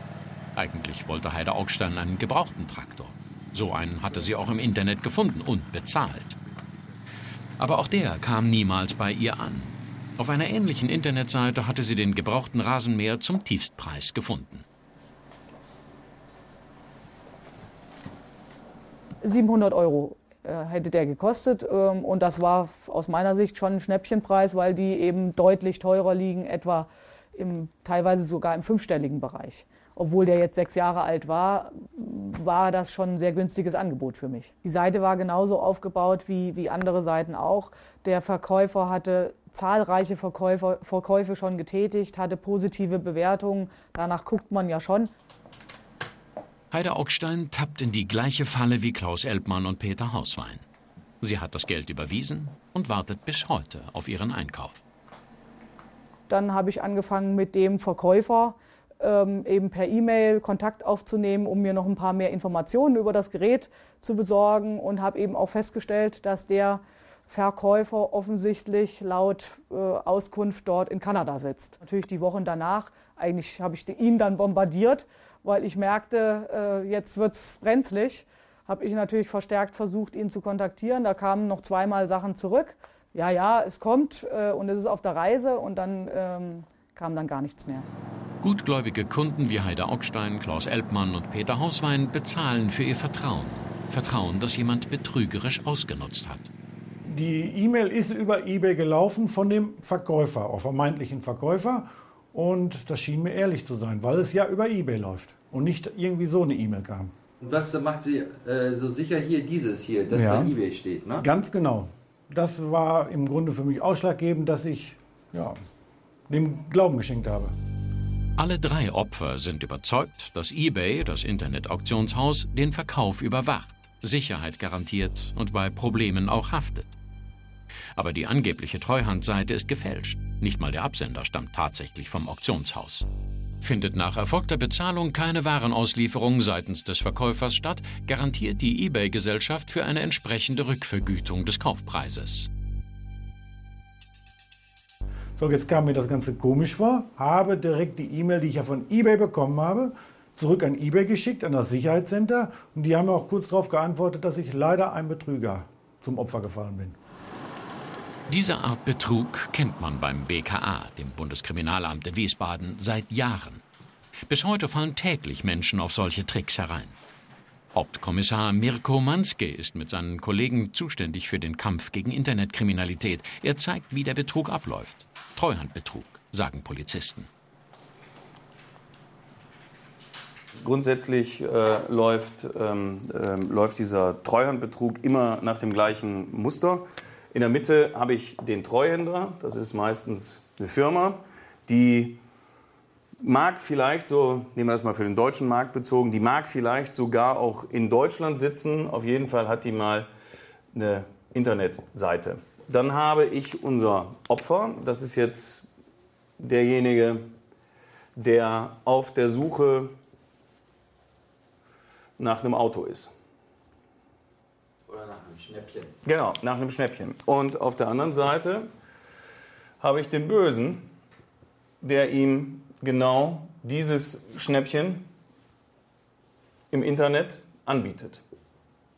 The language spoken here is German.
Eigentlich wollte Heide Augstein einen gebrauchten Traktor. So einen hatte sie auch im Internet gefunden und bezahlt. Aber auch der kam niemals bei ihr an. Auf einer ähnlichen Internetseite hatte sie den gebrauchten Rasenmäher zum Tiefstpreis gefunden. 700 Euro hätte der gekostet. Ähm, und das war aus meiner Sicht schon ein Schnäppchenpreis, weil die eben deutlich teurer liegen, etwa im, teilweise sogar im fünfstelligen Bereich. Obwohl der jetzt sechs Jahre alt war, war das schon ein sehr günstiges Angebot für mich. Die Seite war genauso aufgebaut wie, wie andere Seiten auch. Der Verkäufer hatte zahlreiche Verkäufer, Verkäufe schon getätigt, hatte positive Bewertungen. Danach guckt man ja schon. Heide Augstein tappt in die gleiche Falle wie Klaus Elbmann und Peter Hauswein. Sie hat das Geld überwiesen und wartet bis heute auf ihren Einkauf. Dann habe ich angefangen mit dem Verkäufer ähm, eben per E-Mail Kontakt aufzunehmen, um mir noch ein paar mehr Informationen über das Gerät zu besorgen und habe eben auch festgestellt, dass der Verkäufer offensichtlich laut äh, Auskunft dort in Kanada sitzt. Natürlich die Wochen danach, eigentlich habe ich ihn dann bombardiert, weil ich merkte, äh, jetzt wird es brenzlig. Habe ich natürlich verstärkt versucht, ihn zu kontaktieren. Da kamen noch zweimal Sachen zurück. Ja, ja, es kommt äh, und es ist auf der Reise und dann ähm, kam dann gar nichts mehr. Gutgläubige Kunden wie Heide Augstein, Klaus Elbmann und Peter Hauswein bezahlen für ihr Vertrauen. Vertrauen, das jemand betrügerisch ausgenutzt hat. Die E-Mail ist über eBay gelaufen von dem Verkäufer, auch vermeintlichen Verkäufer. Und das schien mir ehrlich zu sein, weil es ja über eBay läuft und nicht irgendwie so eine E-Mail kam. Und was macht die, äh, so sicher hier dieses hier, dass ja, da eBay steht, ne? Ganz genau. Das war im Grunde für mich ausschlaggebend, dass ich ja, dem Glauben geschenkt habe. Alle drei Opfer sind überzeugt, dass eBay, das Internet-Auktionshaus, den Verkauf überwacht, Sicherheit garantiert und bei Problemen auch haftet. Aber die angebliche Treuhandseite ist gefälscht. Nicht mal der Absender stammt tatsächlich vom Auktionshaus. Findet nach erfolgter Bezahlung keine Warenauslieferung seitens des Verkäufers statt, garantiert die eBay-Gesellschaft für eine entsprechende Rückvergütung des Kaufpreises. So, jetzt kam mir das Ganze komisch vor, habe direkt die E-Mail, die ich ja von eBay bekommen habe, zurück an eBay geschickt, an das Sicherheitscenter. Und die haben mir auch kurz darauf geantwortet, dass ich leider ein Betrüger zum Opfer gefallen bin. Diese Art Betrug kennt man beim BKA, dem Bundeskriminalamt in Wiesbaden, seit Jahren. Bis heute fallen täglich Menschen auf solche Tricks herein. Hauptkommissar Mirko Manske ist mit seinen Kollegen zuständig für den Kampf gegen Internetkriminalität. Er zeigt, wie der Betrug abläuft. Treuhandbetrug, sagen Polizisten. Grundsätzlich äh, läuft, ähm, äh, läuft dieser Treuhandbetrug immer nach dem gleichen Muster. In der Mitte habe ich den Treuhänder, das ist meistens eine Firma, die mag vielleicht so, nehmen wir das mal für den deutschen Markt bezogen, die mag vielleicht sogar auch in Deutschland sitzen. Auf jeden Fall hat die mal eine Internetseite. Dann habe ich unser Opfer, das ist jetzt derjenige, der auf der Suche nach einem Auto ist. Oder nach einem Schnäppchen. Genau, nach einem Schnäppchen. Und auf der anderen Seite habe ich den Bösen, der ihm genau dieses Schnäppchen im Internet anbietet.